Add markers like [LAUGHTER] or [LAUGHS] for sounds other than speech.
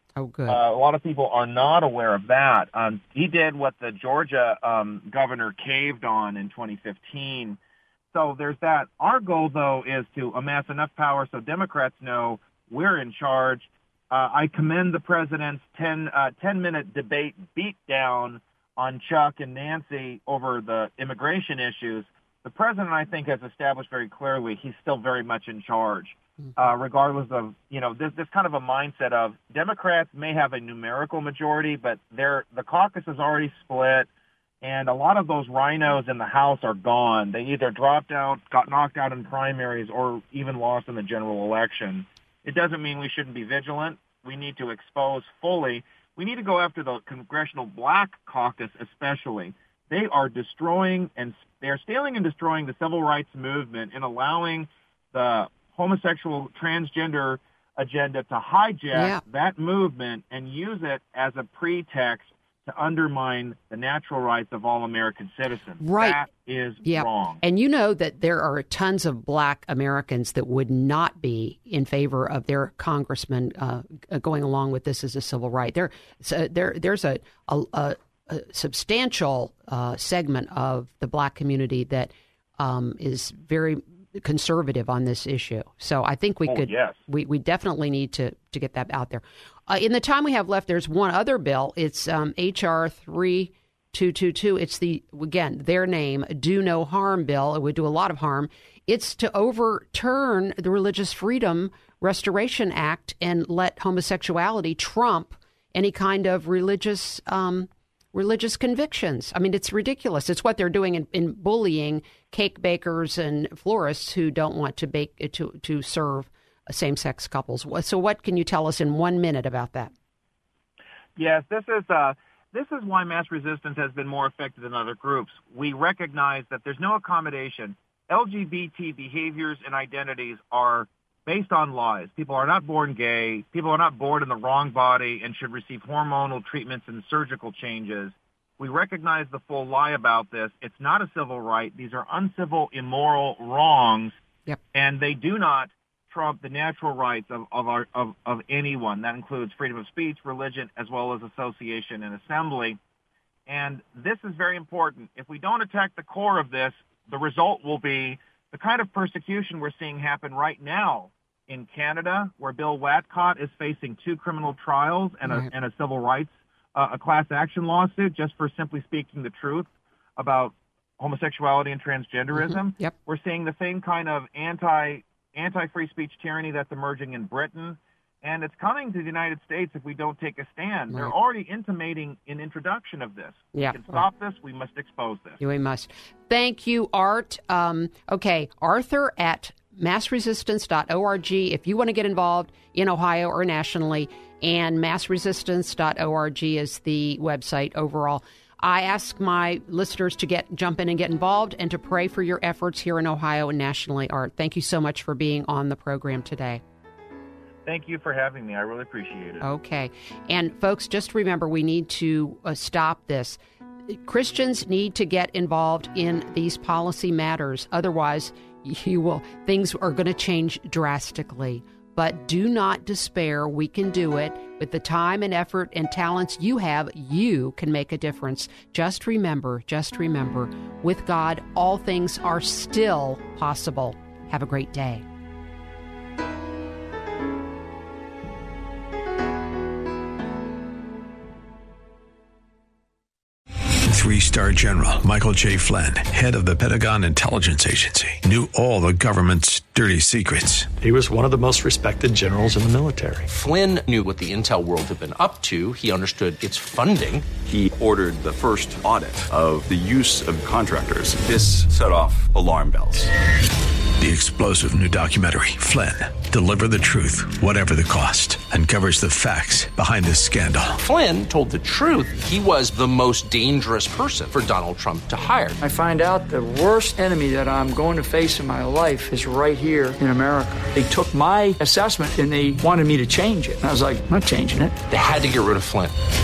Oh, good. Uh, a lot of people are not aware of that. Um, he did what the Georgia um, governor caved on in 2015. So there's that. Our goal, though, is to amass enough power so Democrats know we're in charge. Uh, I commend the president's 10, uh, 10 minute debate beatdown on Chuck and Nancy over the immigration issues. The president, I think, has established very clearly he's still very much in charge. Mm-hmm. uh, regardless of you know this this kind of a mindset of Democrats may have a numerical majority, but they're the caucus is already split, and a lot of those RINOs in the House are gone. They either dropped out, got knocked out in primaries, or even lost in the general election. It doesn't mean we shouldn't be vigilant. We need to expose fully. We need to go after the Congressional Black Caucus, especially. They are destroying and they are stealing and destroying the civil rights movement and allowing the homosexual transgender agenda to hijack yeah. that movement and use it as a pretext to undermine the natural rights of all American citizens. Right. That is yeah. wrong. And you know that there are tons of black Americans that would not be in favor of their congressman uh, going along with this as a civil right. There, so there, there's a, a, a, a substantial uh, segment of the black community that um, is very conservative on this issue. So I think we oh, could, yes. we, we definitely need to, to get that out there. Uh, in the time we have left, there's one other bill. It's um, H.R. 3222. It's the, again, their name, Do No Harm bill. It would do a lot of harm. It's to overturn the Religious Freedom Restoration Act and let homosexuality trump any kind of religious um, religious convictions. I mean, it's ridiculous. It's what they're doing in, in bullying cake bakers and florists who don't want to bake to to serve same sex couples. So, what can you tell us in one minute about that? Yes, this is uh, this is why mass resistance has been more effective than other groups. We recognize that there's no accommodation. LGBT behaviors and identities are based on lies. People are not born gay. People are not born in the wrong body and should receive hormonal treatments and surgical changes. We recognize the full lie about this. It's not a civil right. These are uncivil, immoral wrongs, yep. and they do not trump the natural rights of of, our, of of anyone. That includes freedom of speech, religion, as well as association and assembly. And this is very important. If we don't attack the core of this, the result will be the kind of persecution we're seeing happen right now in Canada, where Bill Whatcott is facing two criminal trials and a, and a civil rights, uh, a class action lawsuit just for simply speaking the truth about homosexuality and transgenderism. Mm-hmm. Yep. We're seeing the same kind of anti anti free speech tyranny that's emerging in Britain. And it's coming to the United States if we don't take a stand. Right. They're already intimating an introduction of this. Yeah. We can stop this. We must expose this. We must. Thank you, Art. Um, okay, Arthur at massresistance.org if you want to get involved in Ohio or nationally, and massresistance.org is the website overall. I ask my listeners to get jump in and get involved and to pray for your efforts here in Ohio and nationally, Art. Thank you so much for being on the program today. Thank you for having me. I really appreciate it. Okay. And folks, just remember we need to uh, stop this. Christians need to get involved in these policy matters. Otherwise, [LAUGHS] you will things are going to change drastically. But do not despair. We can do it. With the time and effort and talents you have, you can make a difference. Just remember, just remember, with God, all things are still possible. Have a great day. Three star general Michael J. Flynn, head of the Pentagon Intelligence Agency, knew all the government's dirty secrets. He was one of the most respected generals in the military. Flynn knew what the intel world had been up to, he understood its funding. He ordered the first audit of the use of contractors. This set off alarm bells. The explosive new documentary, Flynn, Deliver the Truth, Whatever the Cost, uncovers the facts behind this scandal. Flynn told the truth. He was the most dangerous person for Donald Trump to hire. I find out the worst enemy that I'm going to face in my life is right here in America. They took my assessment and they wanted me to change it. And I was like, I'm not changing it. They had to get rid of Flynn